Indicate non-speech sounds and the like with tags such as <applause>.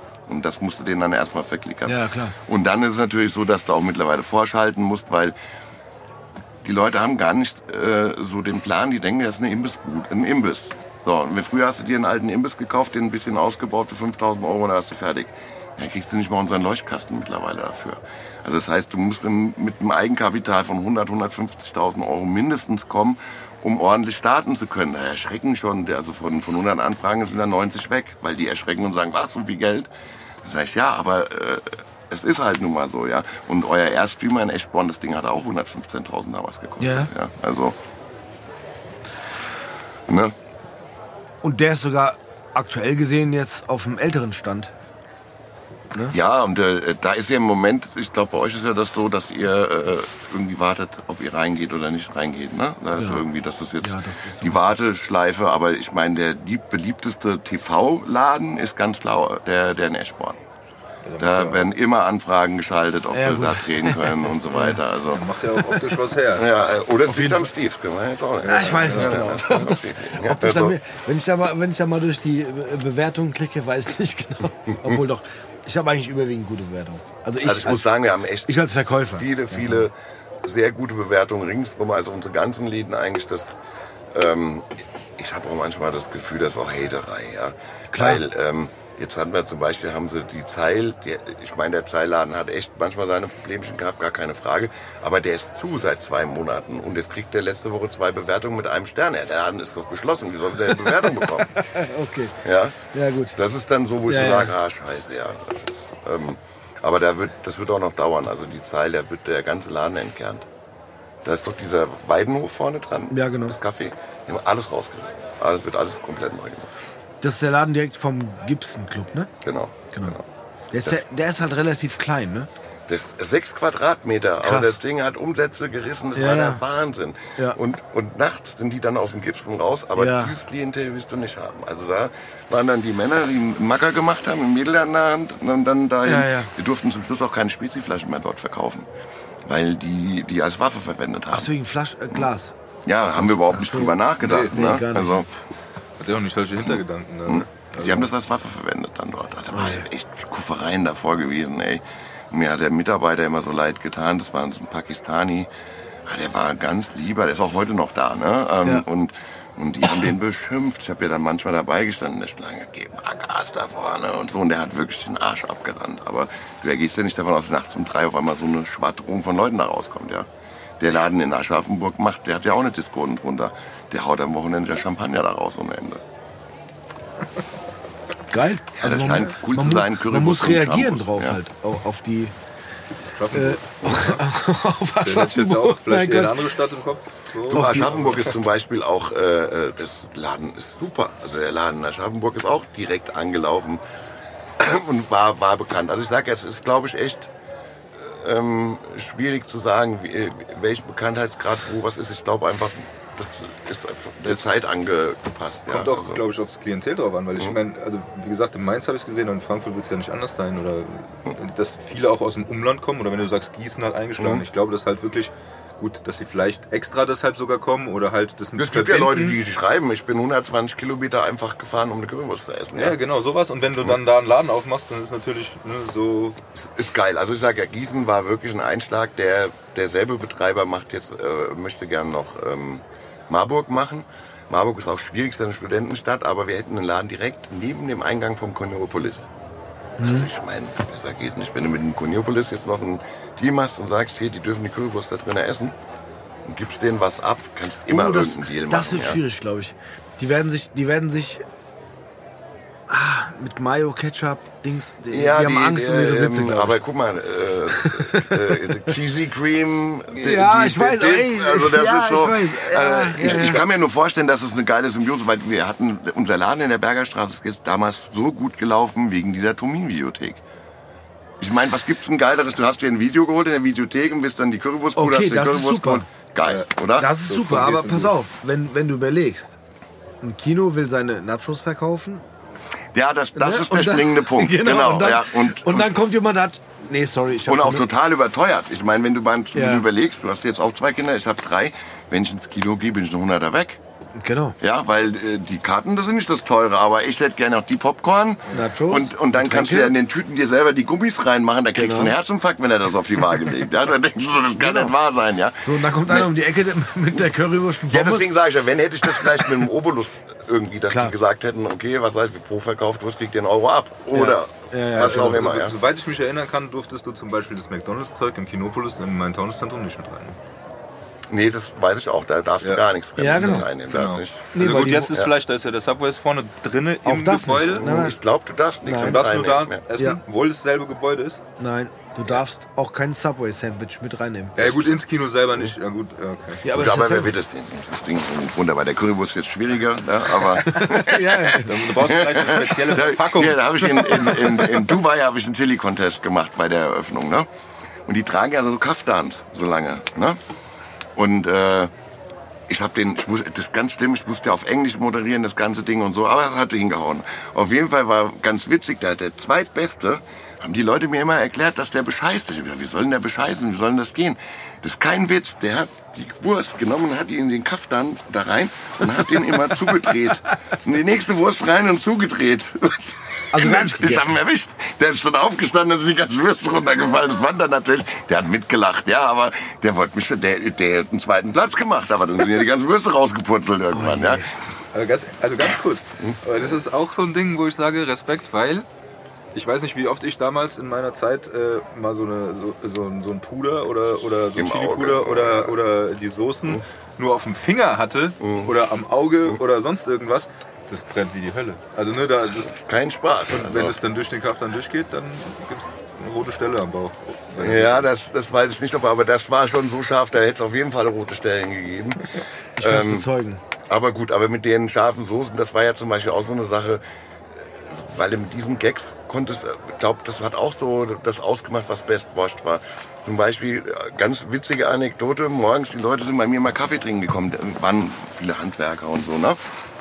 Und das musst du denen dann erstmal verklickern. Ja, klar. Und dann ist es natürlich so, dass du auch mittlerweile vorschalten musst, weil die Leute haben gar nicht äh, so den Plan, die denken, das ist eine Imbissbude, ein Imbiss. So, und früher hast du dir einen alten Imbiss gekauft, den ein bisschen ausgebaut für 5000 Euro und da hast du fertig. Dann kriegst du nicht mal unseren Leuchtkasten mittlerweile dafür. Also das heißt, du musst mit einem Eigenkapital von 100, 150.000 Euro mindestens kommen, um ordentlich starten zu können. Da erschrecken schon, also von, von 100 Anfragen sind da 90 weg, weil die erschrecken und sagen, was, so viel Geld? Da sag ich, ja, aber äh, es ist halt nun mal so, ja. Und euer Airstreamer in Eschborn, das Ding hat auch 115.000 damals gekostet. Ja. ja also, ne? und der ist sogar aktuell gesehen jetzt auf dem älteren Stand. Ja, und äh, da ist ja im Moment, ich glaube, bei euch ist ja das so, dass ihr äh, irgendwie wartet, ob ihr reingeht oder nicht reingeht. Ne? Da ist Genau. irgendwie, das ist jetzt Ja, das die Warteschleife. Aber ich meine, der die beliebteste TV-Laden ist ganz klar der, der in Eschborn. Da werden immer Anfragen geschaltet, ob Ja, wir gut. da drehen können und so weiter. Also, <laughs> Macht ja auch optisch was her. ja, äh, oder es liegt am Fall. Steve, können wir jetzt auch nicht. Ja, ich weiß nicht Ja, genau. ja, Ob das, ob das Also, dann, wenn, ich da mal, wenn ich da mal durch die Be- Bewertungen klicke, weiß ich nicht genau. <laughs> Obwohl doch, ich habe eigentlich überwiegend gute Bewertungen. Also ich, Also ich muss sagen, wir haben echt ich als Verkäufer. viele, viele sehr gute Bewertungen ringsrum. Also unsere ganzen Läden eigentlich, das, ähm, ich habe auch manchmal das Gefühl, das ist auch Haterei, ja. Klar. Weil, ähm, jetzt hatten wir zum Beispiel, haben sie die Zeil, die, ich meine, der Zeilladen hat echt manchmal seine Problemchen gehabt, gar keine Frage. Aber der ist zu seit zwei Monaten und jetzt kriegt der letzte Woche zwei Bewertungen mit einem Stern. Der Laden ist doch geschlossen, wie soll der eine Bewertung bekommen? <laughs> Okay. Ja, Ja, gut. Das ist dann so, wo ich Ja, so ja. sage, ah, scheiße, ja. Das ist, ähm, aber da wird, das wird auch noch dauern. Also die Zeile, da wird der ganze Laden entkernt. Da ist doch dieser Weidenhof vorne dran. Ja, genau. Das Café. Die haben alles rausgerissen. Alles wird alles komplett neu gemacht. Das ist der Laden direkt vom Gibson Club, ne? Genau. Genau. Der ist, der, der ist halt relativ klein, ne? Das ist sechs Quadratmeter, Krass. aber das Ding hat Umsätze gerissen, das Ja, war ja. der Wahnsinn. Ja. Und, und nachts sind die dann aus dem Gipsen raus, aber Ja. dieses Klientel willst du nicht haben. Also da waren dann die Männer, die einen Macker gemacht haben, ein Mädel an der Hand und dann dahin. Wir durften zum Schluss auch keine Speziflaschen mehr dort verkaufen, weil die die als Waffe verwendet haben. Ach, wegen Flasch, äh, Glas. Ja, haben wir überhaupt nicht drüber nachgedacht. Nee, ne? nee, gar nicht. Also, Hat ja auch nicht solche Hintergedanken. Ne? Sie haben das als Waffe verwendet dann dort. Da war echt Kuffereien davor gewesen, ey. Mir hat der Mitarbeiter immer so leid getan. Das war so ein Pakistani. ah, der war ganz lieber, der ist auch heute noch da, ne? Ähm, Ja. Und und die haben den beschimpft. Ich habe ja dann manchmal dabei gestanden, der Schlange gegeben, ah, Gas da vorne und so. Und der hat wirklich den Arsch abgerannt. Aber du gehst ja nicht davon aus, nachts um drei auf einmal so eine Schwadron von Leuten da rauskommt, ja. Der Laden in Aschaffenburg macht, der hat ja auch eine Disco unten drunter. Der haut am Wochenende der Champagner da raus ohne Ende. Geil. Also das scheint cool man zu sein, Man Currywurst muss und reagieren drauf ja. halt, au- auf die Aschaffenburg. <laughs> auf jetzt auch Aschaffenburg. vielleicht eher eine andere Stadt im Kopf. So. Du, Aschaffenburg ist zum Beispiel auch, äh, äh, das Laden ist super. Also der Laden in Aschaffenburg ist auch direkt angelaufen <clears throat> und war, war bekannt. Also ich sage, es ist, glaube ich, echt ähm, schwierig zu sagen, wie, äh, welchen Bekanntheitsgrad wo was ist. Ich glaube einfach, das ist der Zeit angepasst. Ja. Kommt auch, Also, glaube ich, aufs Klientel drauf an, weil ich meine, also wie gesagt, in Mainz habe ich es gesehen und in Frankfurt wird es ja nicht anders sein oder dass viele auch aus dem Umland kommen oder wenn du sagst, Gießen hat eingeschlagen. Mhm. Ich glaube, das halt wirklich gut, dass sie vielleicht extra deshalb sogar kommen oder halt das mit es gibt ja. Leute, die, schreiben, ich bin 120 Kilometer einfach gefahren, um eine Currywurst zu essen. Ja, genau, sowas. Und wenn du dann da einen Laden aufmachst, dann ist natürlich ne, so. ist geil. Also ich sage ja, Gießen war wirklich ein Einschlag. Der derselbe Betreiber macht jetzt, äh, möchte gern noch ähm, Marburg machen. Marburg ist auch schwierig, ist eine Studentenstadt, aber wir hätten einen Laden direkt neben dem Eingang vom Koniopolis. Also ich meine, besser geht nicht. Wenn du mit dem Koniopolis jetzt noch ein Team hast und sagst, hier, die dürfen die Currywurst da drin essen und gibst denen was ab, kannst immer Oh, das, irgendeinen Deal das machen. wird ja. schwierig, glaube ich. Die werden sich, die werden sich ah, mit Mayo, Ketchup, Dings, die, die haben Angst um ihre Sitze, ähm, Aber guck mal, äh, äh, Cheesy Cream. die- Ja, die- ich weiß, die- ey, also das ja, ist so. ich weiß, ja, äh, ich, ja, ich ja. kann mir nur vorstellen, dass es eine geile Symbiose, weil wir hatten unser Laden in der Bergerstraße ist damals so gut gelaufen wegen dieser Tomin-Videothek. Ich meine, was gibt's denn geileres? Du hast dir ein Video geholt in der Videothek und bist dann die Currywurstbude, Okay, hast das ist Currywurst super. geholt. Geil, oder? Das ist So super, aber pass gut. auf, wenn, wenn du überlegst, ein Kino will seine Nachos verkaufen. Ja, das, das ne? ist der dann- springende <laughs> Punkt. genau, und dann, ja. Und, und dann kommt jemand, hat. Nee, sorry, ich Und auch total überteuert. Ich meine, wenn du mal Ja. überlegst, du hast jetzt auch zwei Kinder, ich habe drei. Wenn ich ins Kino gehe, bin ich ein Hunderter weg. Genau. Ja, weil äh, die Karten, das sind nicht das teure, aber ich hätte gerne auch die Popcorn. Nachos, Und, und dann kannst du ja in den Tüten dir selber die Gummis reinmachen, da kriegst du Genau. einen Herzinfarkt, wenn er das auf die Waage legt. Ja, dann denkst du, das kann nicht wahr sein, ja. So, und dann kommt einer um die Ecke <laughs> mit der Currywurst und Ja, deswegen sage ich ja, wenn hätte ich das vielleicht mit dem Obolus irgendwie, dass Klar. die gesagt hätten, okay, was heißt, pro verkauft Wurst kriegt ihr einen Euro ab. Oder Ja, ja, was auch Also, immer, ja. Soweit ich mich erinnern kann, durftest du zum Beispiel das McDonalds-Zeug im Kinopolis in mein Taunuszentrum nicht mit rein. Nee, das weiß ich auch, da darfst du Ja. gar nichts Ja, genau. mit reinnehmen. Da ist nicht. Nee, also gut, jetzt ist ja. vielleicht, da ist ja der Subway ist vorne drinne Auch im das Gebäude. Nein, nein. Ich glaube, du darfst nichts Nein. mit Darfst du da reinnehmen. Ja. essen, Ja. obwohl es dasselbe Gebäude ist? Nein, du darfst auch kein Subway-Sandwich mit reinnehmen. Ja gut, ins Kino selber nicht. Ja gut, ja, okay. Ja, Gut, das aber wer ja- wird das denn? Das Ding ist wunderbar. Der Currywurst wird schwieriger, ne? aber <laughs> ja, ja. Du brauchst vielleicht eine spezielle Verpackung. Hier, da habe ich in, in, in, in Dubai habe ich einen Chili-Contest gemacht bei der Eröffnung, ne? Und die tragen ja so Kaftans so lange, ne? Und äh, ich habe den, ich muss, das ist ganz schlimm, ich musste auf Englisch moderieren, das ganze Ding und so, aber es hatte hingehauen. Auf jeden Fall war ganz witzig, da der zweitbeste, haben die Leute mir immer erklärt, dass der bescheißt. Ich gesagt, wie soll denn der bescheißen, wie soll denn das gehen? Das ist kein Witz, der hat die Wurst genommen und hat die in den Kaftan da rein und hat den immer <laughs> zugedreht. In die nächste Wurst rein und zugedreht. <laughs> Also nicht Ich habe ihn erwischt. Der ist schon aufgestanden und ist die ganze Würste runtergefallen. Das fand er natürlich. Der hat mitgelacht, ja, aber der wollte mich, der, der hat einen zweiten Platz gemacht, aber dann sind ja die ganzen Würste rausgepurzelt irgendwann, ja. Also ganz, also ganz kurz. Aber das ist auch so ein Ding, wo ich sage Respekt, weil ich weiß nicht, wie oft ich damals in meiner Zeit äh, mal so, eine, so, so, ein, so ein Puder oder, oder so ein Chili-Puder oder, oder die Soßen nur auf dem Finger hatte oder am Auge oder sonst irgendwas. Das brennt wie die Hölle. Also ne, da, das, Kein Spaß. wenn Also, es dann durch den Kaff dann durchgeht, dann gibt es eine rote Stelle am Bauch. ja, das, das weiß ich nicht, aber, aber das war schon so scharf, da hätte es auf jeden Fall rote Stellen gegeben. Ich kann es Ähm, bezeugen. Aber gut, aber mit den scharfen Soßen, das war ja zum Beispiel auch so eine Sache, äh, weil du mit diesen Gags konntest, ich glaube, das hat auch so das ausgemacht, was Best Washed war. Zum Beispiel, äh, ganz witzige Anekdote, morgens, die Leute sind bei mir mal Kaffee trinken gekommen, waren viele Handwerker und so, ne?